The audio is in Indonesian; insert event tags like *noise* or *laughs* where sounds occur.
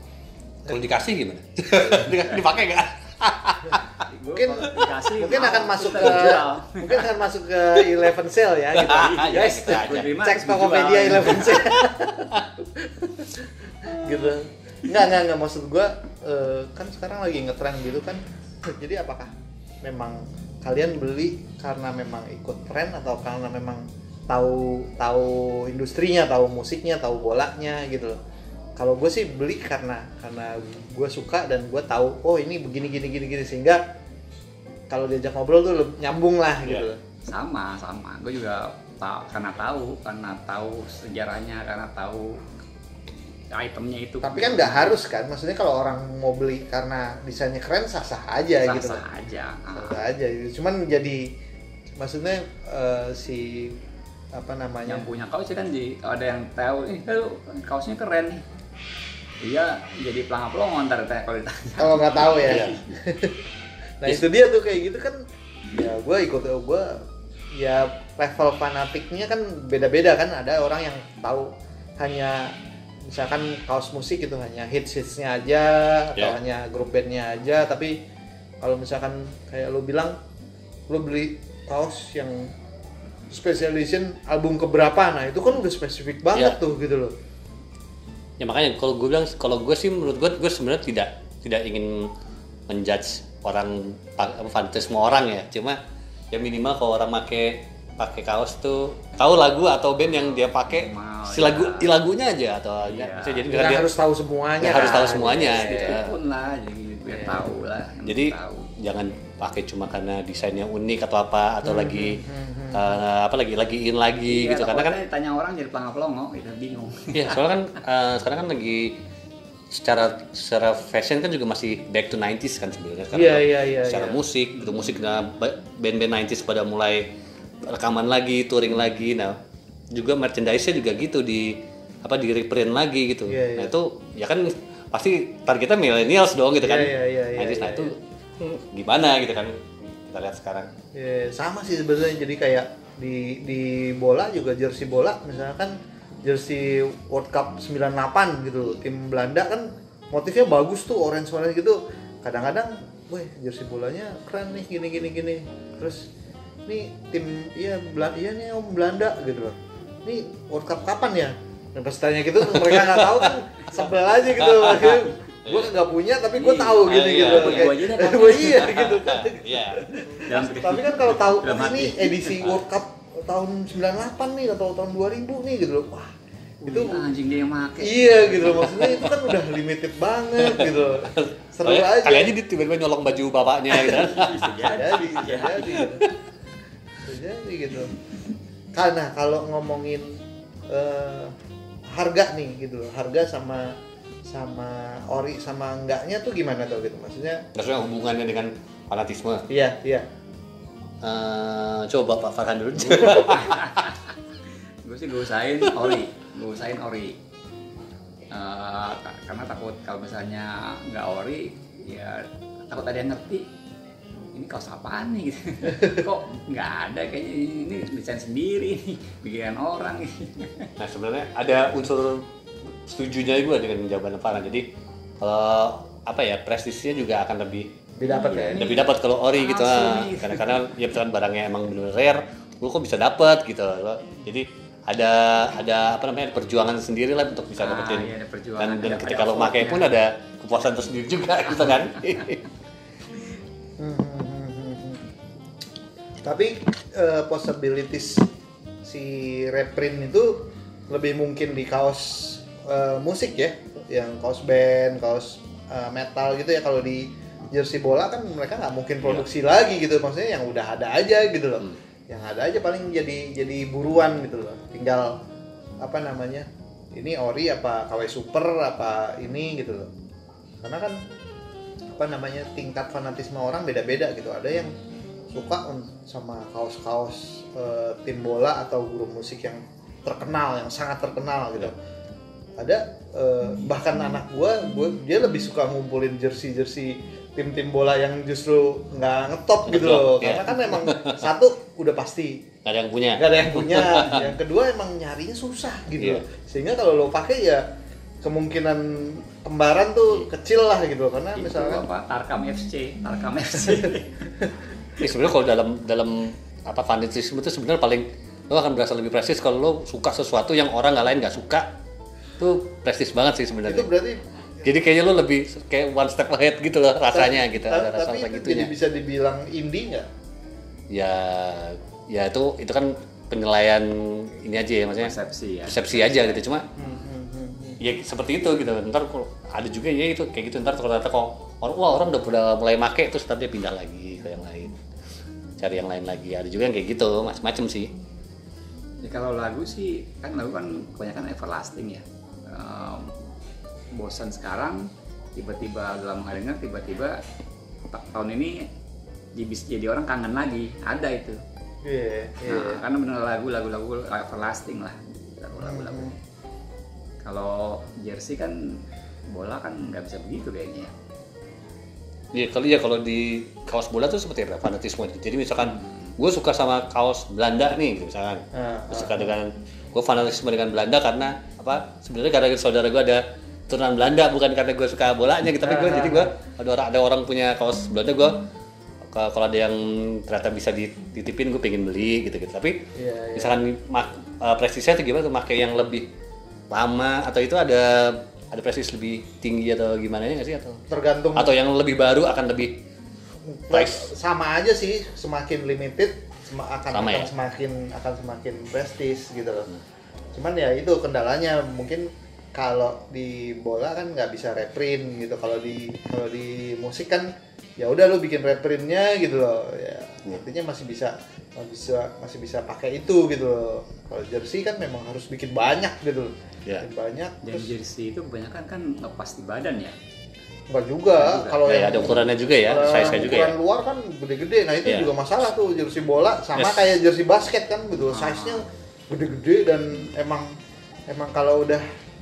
kalau dikasih gimana *laughs* dipakai nggak Mungkin- mungkin akan masuk ke Jual. mungkin akan masuk ke Eleven Sale ya gitu Ya, guys kita aja. Terima, Iya. cek terus Tokopedia dijual. Eleven *laughs* Sale gitu nggak nggak nggak maksud gue eh, kan sekarang lagi ngetren gitu kan jadi apakah memang kalian beli karena memang ikut tren atau karena memang tahu tahu industrinya tahu musiknya tahu bolanya gitu loh kalau gue sih beli karena karena gue suka dan gue tahu oh ini begini gini gini gini sehingga kalau diajak ngobrol tuh leb- nyambung lah Iya. gitu loh. sama sama gue juga ta- karena tahu karena tahu sejarahnya karena tahu itemnya itu tapi kan nggak harus kan maksudnya kalau orang mau beli karena desainnya keren sah sah aja sah gitu sah loh. aja Ah, sah aja gitu. cuman jadi maksudnya eh, si apa namanya yang punya kaos sih kan di kalau ada yang tahu ih lu kaosnya keren nih dia jadi pelangap pelongo ntar ditanya- kalau ditanya kalau nggak tahu ya Iya. *laughs* nah itu dia tuh kayak gitu kan ya gue ikut gue ya level fanatiknya kan beda-beda kan ada orang yang tahu hanya misalkan kaos musik gitu hanya hits hitsnya aja atau Ya. hanya grup bandnya aja tapi kalau misalkan kayak lu bilang lu beli kaos yang special edition album keberapa nah itu kan udah spesifik banget Ya. tuh gitu loh ya makanya kalau gue bilang kalau gue sih menurut gue gue sebenarnya tidak tidak ingin menjudge orang pa- apa, fanatisme orang ya cuma ya minimal kalau orang make pakai kaos tuh tahu lagu atau band yang dia pakai Minimal, si lagu ya. di lagunya aja atau ya, Iya. jadi nggak biar dia iya. harus tahu semuanya nggak harus kan. tahu semuanya gitu. sedikit pun lah jadi biar tahu lah yang Iya. jadi tahu jangan pakai cuma karena desainnya unik atau apa atau lagi hmm, Iya, hmm. eh, apa lagi lagiin lagi gitu karena kan Iya, tanya orang jadi pelangga pelongo gitu *laughs* bingung Iya, soalnya kan eh, sekarang kan lagi secara secara fashion kan juga masih back to 90s kan sebenarnya sekarang. Iya, iya, iya, Secara iya. musik, gitu musik nah, ba- band-band 90s pada mulai rekaman lagi, touring lagi. Nah, juga merchandise-nya juga gitu di apa di reprint lagi gitu. Iya, iya. Nah, itu ya kan pasti targetnya millennials dong gitu kan. Iya, iya, iya, 90s. nah, iya, itu hmm, gimana gitu kan. Kita lihat sekarang. Ya, sama sih sebenarnya jadi kayak di di bola juga jersey bola misalkan jersey World Cup 98 gitu loh. tim Belanda kan motifnya bagus tuh orange orange gitu kadang-kadang weh jersey bolanya keren nih gini gini gini terus ini tim iya Belanda iya nih om Belanda gitu loh ini World Cup kapan ya dan pas tanya gitu mereka nggak tahu kan sebel aja *laughs* gitu akhirnya gue nggak punya tapi gue tahu Iya, gini iya. gitu Punya gua aja *laughs* deh, tapi. Gua iya gitu kan Iya. dalam tapi kan *laughs* kalau tahu Dalam ini hati. edisi Ah. World Cup tahun 98 nih atau tahun 2000 nih gitu loh wah itu itu Ah, anjing dia yang make iya gitu loh maksudnya itu kan udah limited banget gitu loh seru Soalnya aja Oh ya, Kali aja dia tiba-tiba nyolong baju bapaknya gitu kan. bisa bisa jadi jadi bisa jadi gitu. Bisa jadi gitu karena kalau ngomongin eh, harga nih gitu loh harga sama sama ori sama enggaknya tuh gimana tuh gitu maksudnya Maksudnya hubungannya dengan fanatisme. iya iya Eh, coba Pak Farhan dulu. *laughs* gue sih gue usahain ori gue usahain ori Eh, ta- karena takut kalau misalnya nggak ori ya takut ada yang ngerti ini kaos apaan nih *laughs* gitu. kok nggak ada kayaknya ini, ini desain sendiri nih bikinan orang *laughs* Gitu, nah sebenarnya ada unsur setujunya gue dengan jawaban Farhan. Jadi kalau apa ya prestisnya juga akan lebih beda dapat ya lebih dapat kalau ori gitu Palsu ah. nih. karena karena ya misalkan barangnya emang bener rare lu kok bisa dapat gitu loh jadi ada ada apa namanya ada perjuangan sendiri lah untuk bisa Ah, dapetin iya, ada perjuangan, dan, dan ada- ketika ada lo pakai pun effortnya. ada kepuasan tersendiri juga *laughs* gitu kan Hmm, hmm, hmm, hmm, hmm. Tapi eh, possibilities si reprint itu lebih mungkin di kaos eh, musik ya, yang kaos band, kaos eh, metal gitu ya. Kalau di jersey bola kan mereka nggak mungkin produksi lagi gitu, maksudnya yang udah ada aja gitu loh. Hmm. Yang ada aja paling jadi jadi buruan gitu loh. Tinggal apa namanya? Ini ori apa KW super apa ini gitu loh. Karena kan apa namanya tingkat fanatisme orang beda-beda gitu ada yang suka un- sama kaos-kaos eh, tim bola atau guru musik yang terkenal yang sangat terkenal gitu ada eh, bahkan anak gua, gua dia lebih suka ngumpulin jersey jersey tim-tim bola yang justru nggak ngetop gitu Ngetop, loh ya. karena kan emang satu udah pasti nggak ada yang punya nggak ada yang *laughs* punya yang kedua emang nyarinya susah gitu Iya. sehingga kalau lo pakai ya kemungkinan kembaran tuh kecil lah gitu karena itu misalkan apa Tarkam FC Tarkam *laughs* FC Ya, sebenarnya kalau dalam dalam apa fanatisme itu sebenarnya paling lo akan berasa lebih prestis kalau lo suka sesuatu yang orang nggak lain nggak suka itu prestis banget sih itu sebenarnya. berarti Jadi kayaknya lo lebih kayak one step ahead gitu loh ta- rasanya gitu ta- ada rasa tapi rasa itu gitunya. jadi bisa dibilang indie nggak Ya ya itu itu kan penilaian ini aja ya maksudnya persepsi ya persepsi aja gitu cuma Hmm, ya seperti itu gitu ntar kalau- ada juga ya itu kayak gitu ntar ternyata kok orang wah orang udah, udah mulai make terus nanti pindah lagi ke yang lain cari yang lain lagi ada juga yang kayak gitu macam-macam sih Ya, kalau lagu sih kan lagu kan kebanyakan everlasting ya. Ehm, bosan sekarang tiba-tiba dalam harinya tiba-tiba ta- tahun ini dibis- jadi orang kangen lagi ada itu. iya iya Nah, karena bener lagu lagu lagu everlasting lah lagu lagu lagu. Iya, Kalau jersey kan bola kan nggak bisa begitu kayaknya. ya. Iya kalau ya kalau di kaos bola tuh seperti apa fanatisme itu. Jadi misalkan gue suka sama kaos Belanda nih gitu misalkan. Ah, Gua suka dengan gue fanatisme dengan Belanda karena apa? Sebenarnya karena saudara gue ada turunan Belanda bukan karena gue suka bolanya gitu tapi gue jadi gue ada orang ada orang punya kaos Belanda gue kalau ada yang ternyata bisa dititipin gue pengen beli gitu gitu tapi Iya, iya. misalkan mak, eh, prestisnya itu gimana tuh pakai yang lebih lama atau itu ada ada prestis lebih tinggi atau gimana ya nggak sih atau tergantung atau yang lebih baru akan lebih price sama aja sih semakin limited sem- akan Sama akan ya? Hmm. semakin akan semakin prestis gitu loh cuman ya itu kendalanya mungkin kalau di bola kan nggak bisa reprint gitu kalau di kalau Iya. di musik kan ya udah lu bikin reprintnya gitu loh ya artinya masih bisa masih bisa masih bisa pakai itu gitu loh kalau jersey kan memang harus bikin banyak gitu loh Iya. Bikin banyak Dan terus jersey itu kebanyakan kan lepas di badan ya. enggak juga juga. kalau Ya, yang ada ukurannya juga ya, kalau size-nya yang juga Oh, iya. ya. Eh, ukuran luar kan gede-gede nah itu Iya. juga masalah tuh jersey bola sama Yes. kayak jersey basket kan betul Ah. size-nya gede-gede dan emang emang kalau udah